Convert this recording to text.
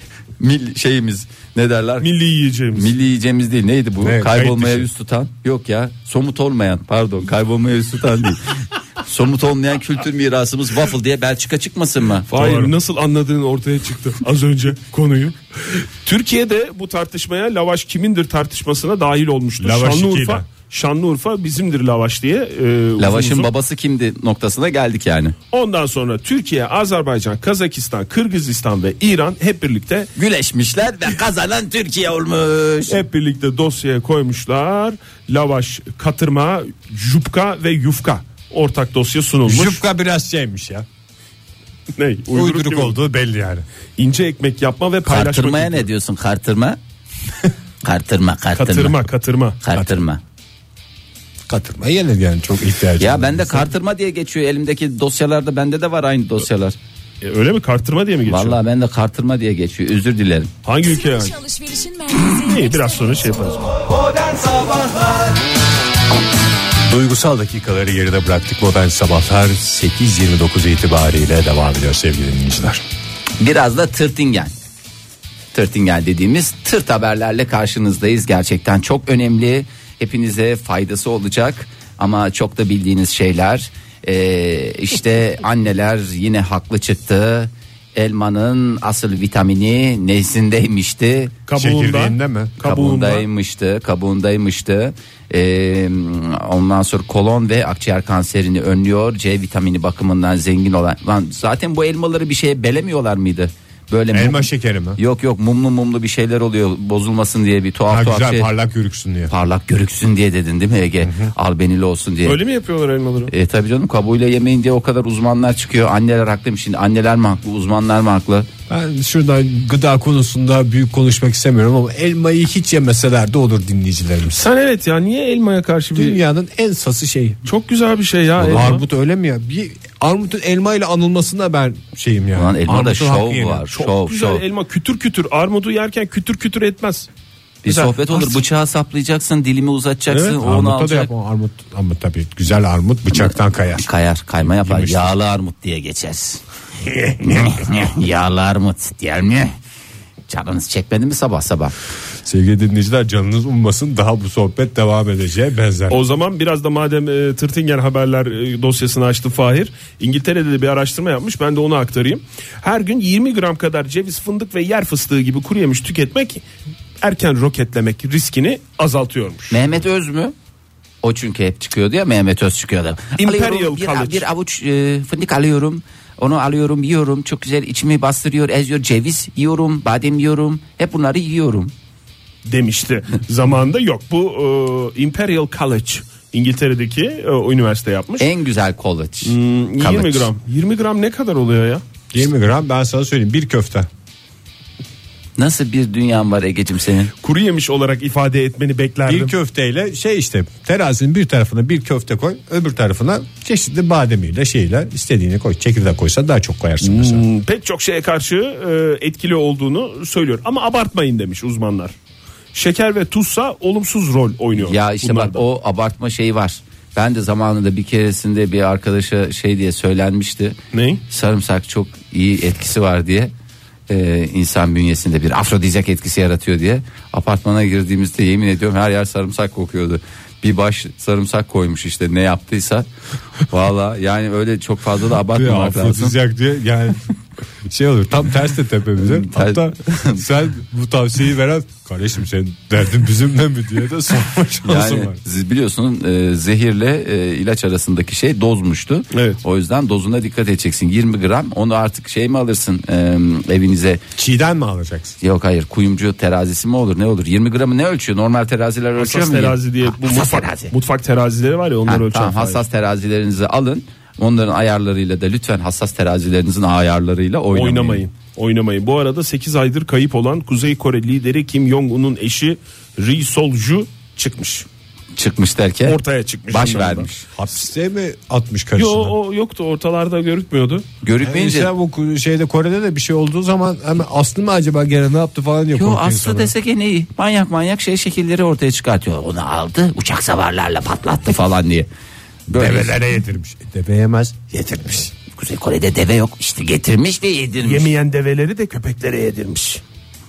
mil şeyimiz ne derler? Milli yiyeceğimiz. Milli yiyeceğimiz değil neydi bu? Ne, Kaybolmaya kayıt dışı. yüz tutan. Yok ya somut olmayan pardon kaybolmaya yüz tutan değil. somut olmayan kültür mirasımız waffle diye Belçika çıkmasın mı? Hayır Doğru. nasıl anladığın ortaya çıktı az önce konuyu. Türkiye'de bu tartışmaya lavaş kimindir tartışmasına dahil olmuştu. Lavaş ikiyle. Şanlıurfa, Şanlıurfa bizimdir lavaş diye. e, uzun Lavaşın uzun. babası kimdi noktasına geldik yani. Ondan sonra Türkiye, Azerbaycan, Kazakistan, Kırgızistan ve İran hep birlikte Güleşmişler ve kazanan Türkiye olmuş. hep birlikte dosyaya koymuşlar. Lavaş, katırma, jupka ve yufka ortak dosya sunulmuş. Jupka biraz şeymiş ya. ne? Uyduruk, gibi. olduğu belli yani. İnce ekmek yapma ve paylaşma. Kartırmaya kültürü. ne diyorsun kartırma? kartırma kartırma. Katırma, katırma. Kartırma. Katırma yenir yani çok ihtiyacı. Ya bende kartırma diye geçiyor elimdeki dosyalarda bende de var aynı dosyalar. E, öyle mi? Kartırma diye mi geçiyor? Vallahi bende kartırma diye geçiyor özür dilerim. Hangi ülke yani? Alışverişin alışverişin merkezi. İyi biraz sonra şey yaparız. Modern Sabahlar Duygusal dakikaları geride bıraktık. Modern Sabahlar 8.29 itibariyle devam ediyor sevgili dinleyiciler. Biraz da tırtingen. Tırtingen dediğimiz tırt haberlerle karşınızdayız. Gerçekten çok önemli. Hepinize faydası olacak. Ama çok da bildiğiniz şeyler. Ee, işte anneler yine haklı çıktı. Elmanın asıl vitamini nesindeymişti? Çekirdeğinde mi? Kabuğunda. Kabuğundaymıştı. Kabuğundaymıştı. Ee, ondan sonra kolon ve akciğer kanserini önlüyor. C vitamini bakımından zengin olan. Lan zaten bu elmaları bir şeye belemiyorlar mıydı? Böyle mum- Elma şekeri mi? Yok yok mumlu mumlu bir şeyler oluyor bozulmasın diye bir tuhaf Ha, tuhaf güzel şey. parlak yürüksün diye. parlak görüksün diye dedin değil mi Ege? Albenili olsun diye. Öyle mi yapıyorlar elmaları? E tabii canım kabuğuyla yemeyin diye o kadar uzmanlar çıkıyor. Anneler haklı mı şimdi? Anneler mi haklı? Uzmanlar mı haklı? Ben şuradan gıda konusunda büyük konuşmak istemiyorum ama elmayı hiç yemeseler de olur dinleyicilerimiz. Sen evet ya niye elmaya karşı bir... Dünyanın en sası şeyi. Çok güzel bir şey ya. elma. Armut öyle mi ya? Bir armutun elma ile anılmasına ben şeyim yani. Ulan elmada Armutun şov hakkı yenir. var. Çok şov, güzel şov. elma kütür kütür. Armudu yerken kütür kütür etmez. Bir sohbet olur. Bıçağı saplayacaksın, dilimi uzatacaksın, Evet, onu armutta da alacak. yapma. Armut, ama tabii güzel armut bıçaktan kayar. Kayar, kayma yapar. Yemiştir. Yağlı armut diye geçer. Yağlı armut diğer mi? Canınız çekmedi mi sabah sabah? Sevgili dinleyiciler canınız ummasın daha bu sohbet devam edeceğe benzer. O zaman biraz da madem e, Tırtingen haberler e, dosyasını açtı Fahir. İngiltere'de de bir araştırma yapmış. Ben de onu aktarayım. Her gün 20 gram kadar ceviz, fındık ve yer fıstığı gibi kuru yemiş tüketmek erken roketlemek riskini azaltıyormuş. Mehmet Öz mü? O çünkü hep çıkıyordu ya Mehmet Öz çıkıyordu. Imperial Alıyorum bir, College. bir avuç e, fındık alıyorum. Onu alıyorum yiyorum. Çok güzel içimi bastırıyor eziyor. Ceviz yiyorum. Badem yiyorum. Hep bunları yiyorum. demişti. Zamanında yok. Bu e, Imperial College İngiltere'deki e, o üniversite yapmış. En güzel kolaç. Hmm, 20 gram. 20 gram ne kadar oluyor ya? 20 gram ben sana söyleyeyim bir köfte. Nasıl bir dünyan var Ege'cim senin? Kuru yemiş olarak ifade etmeni beklerdim. Bir köfteyle şey işte terazinin bir tarafına bir köfte koy öbür tarafına çeşitli bademiyle şeyle istediğini koy. Çekirdek koysa daha çok koyarsın mesela. Hmm, Pek çok şeye karşı e, etkili olduğunu söylüyor. Ama abartmayın demiş uzmanlar. Şeker ve tuzsa olumsuz rol oynuyor. Ya işte bunlarda. bak o abartma şeyi var. Ben de zamanında bir keresinde bir arkadaşa şey diye söylenmişti. Ne? Sarımsak çok iyi etkisi var diye. Ee, insan bünyesinde bir afrodizyak etkisi yaratıyor diye. Apartmana girdiğimizde yemin ediyorum her yer sarımsak kokuyordu. Bir baş sarımsak koymuş işte ne yaptıysa. Valla yani öyle çok fazla da Ya, abartmamak lazım. afrodizyak diye yani şey olur tam ters de tepemize. Hatta sen bu tavsiyeyi veren kardeşim senin derdin bizimle mi diye de sorma şansın Yani var. siz biliyorsun e, zehirle e, ilaç arasındaki şey dozmuştu. Evet. O yüzden dozuna dikkat edeceksin. 20 gram onu artık şey mi alırsın e, evinize? Çiğden mi alacaksın? Yok hayır kuyumcu terazisi mi olur ne olur? 20 gramı ne ölçüyor? Normal teraziler ölçüyor hassas mu? terazi diye Ha, bu hassas mutfak, terazi. mutfak terazileri var ya Ha, onları ölçen. tamam, fayda. hassas terazilerinizi alın. Onların ayarlarıyla da lütfen hassas terazilerinizin ayarlarıyla oynamayın. Oynamayın. Oynamayın. Bu arada 8 aydır kayıp olan Kuzey Kore lideri Kim Jong-un'un eşi Ri Sol-ju çıkmış. Çıkmış derken Ortaya çıkmış. baş onlardan. vermiş. Hapiste mi atmış karısını? Yo o yoktu ortalarda görükmüyordu. Görükmeyince Mesela bu ku- şeyde Kore'de de bir şey olduğu zaman hemen Aslı mı acaba gene ne yaptı falan diyor. Yo korkuyor Aslı insanlar. dese gene iyi. Manyak manyak şey şekilleri ortaya çıkartıyor. Onu aldı uçak savarlarla patlattı falan diye. Böyle Develere yedirmiş. E, Deve yemez yedirmiş. Kuzey Kore'de deve yok. İşte getirmiş ve yedirmiş. Yemeyen develeri de köpeklere yedirmiş.